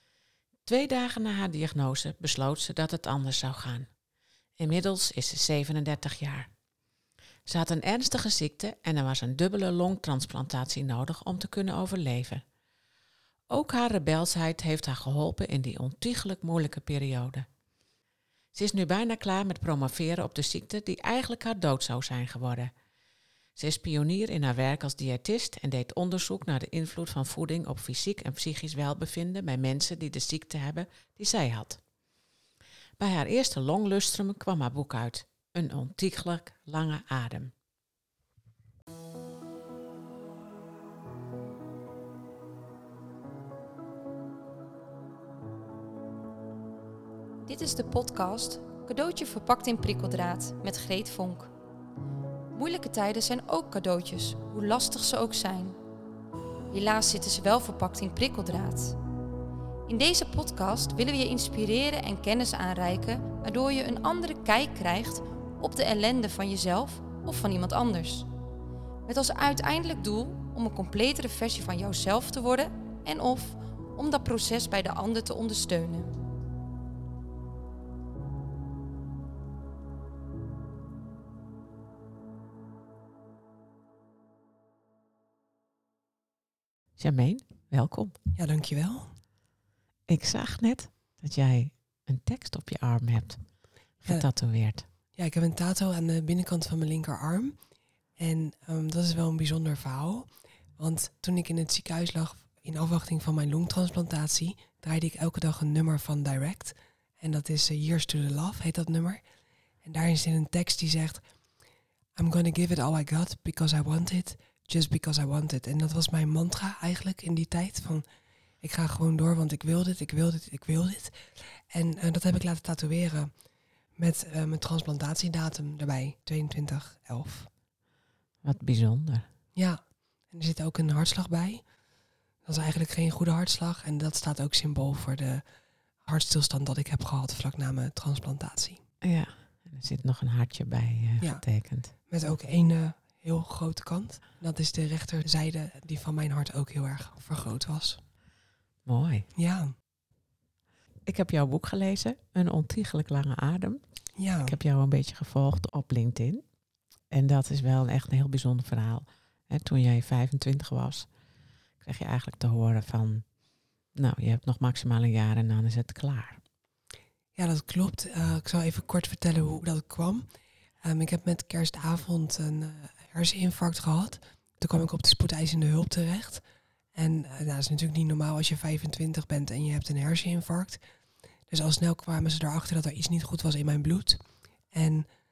Twee dagen na haar diagnose besloot ze dat het anders zou gaan. Inmiddels is ze 37 jaar. Ze had een ernstige ziekte en er was een dubbele longtransplantatie nodig om te kunnen overleven. Ook haar rebelsheid heeft haar geholpen in die ontiegelijk moeilijke periode. Ze is nu bijna klaar met promoveren op de ziekte die eigenlijk haar dood zou zijn geworden. Ze is pionier in haar werk als diëtist en deed onderzoek naar de invloed van voeding op fysiek en psychisch welbevinden bij mensen die de ziekte hebben die zij had. Bij haar eerste longlustrum kwam haar boek uit, Een ontiegelijk lange adem. Dit is de podcast Cadeautje verpakt in prikkeldraad met Greet Vonk. Moeilijke tijden zijn ook cadeautjes, hoe lastig ze ook zijn. Helaas zitten ze wel verpakt in prikkeldraad. In deze podcast willen we je inspireren en kennis aanreiken, waardoor je een andere kijk krijgt op de ellende van jezelf of van iemand anders. Met als uiteindelijk doel om een completere versie van jouzelf te worden en of om dat proces bij de ander te ondersteunen. Jermaine, welkom. Ja, dankjewel. Ik zag net dat jij een tekst op je arm hebt getatoeëerd. Ja, ik heb een tato aan de binnenkant van mijn linkerarm. En um, dat is wel een bijzonder verhaal. Want toen ik in het ziekenhuis lag in afwachting van mijn longtransplantatie, draaide ik elke dag een nummer van Direct. En dat is uh, Years to the Love, heet dat nummer. En daarin zit een tekst die zegt... I'm gonna give it all I got because I want it just because I want it. En dat was mijn mantra eigenlijk in die tijd. Van ik ga gewoon door, want ik wil dit, ik wil dit, ik wil dit. En uh, dat heb ik laten tatoeëren met uh, mijn transplantatiedatum erbij, 2211. Wat bijzonder. Ja, en er zit ook een hartslag bij. Dat is eigenlijk geen goede hartslag. En dat staat ook symbool voor de hartstilstand dat ik heb gehad vlak na mijn transplantatie. Ja, en er zit nog een hartje bij uh, ja, getekend. Met ook één heel grote kant. Dat is de rechterzijde die van mijn hart ook heel erg vergroot was. Mooi. Ja. Ik heb jouw boek gelezen, Een ontiegelijk lange adem. Ja. Ik heb jou een beetje gevolgd op LinkedIn. En dat is wel een echt een heel bijzonder verhaal. toen jij 25 was, kreeg je eigenlijk te horen van... Nou, je hebt nog maximaal een jaar en dan is het klaar. Ja, dat klopt. Uh, ik zal even kort vertellen hoe dat kwam. Um, ik heb met kerstavond een herseninfarct gehad. Toen kwam ik op de spoedeisende hulp terecht. En uh, nou, dat is natuurlijk niet normaal als je 25 bent en je hebt een herseninfarct. Dus al snel kwamen ze erachter dat er iets niet goed was in mijn bloed. En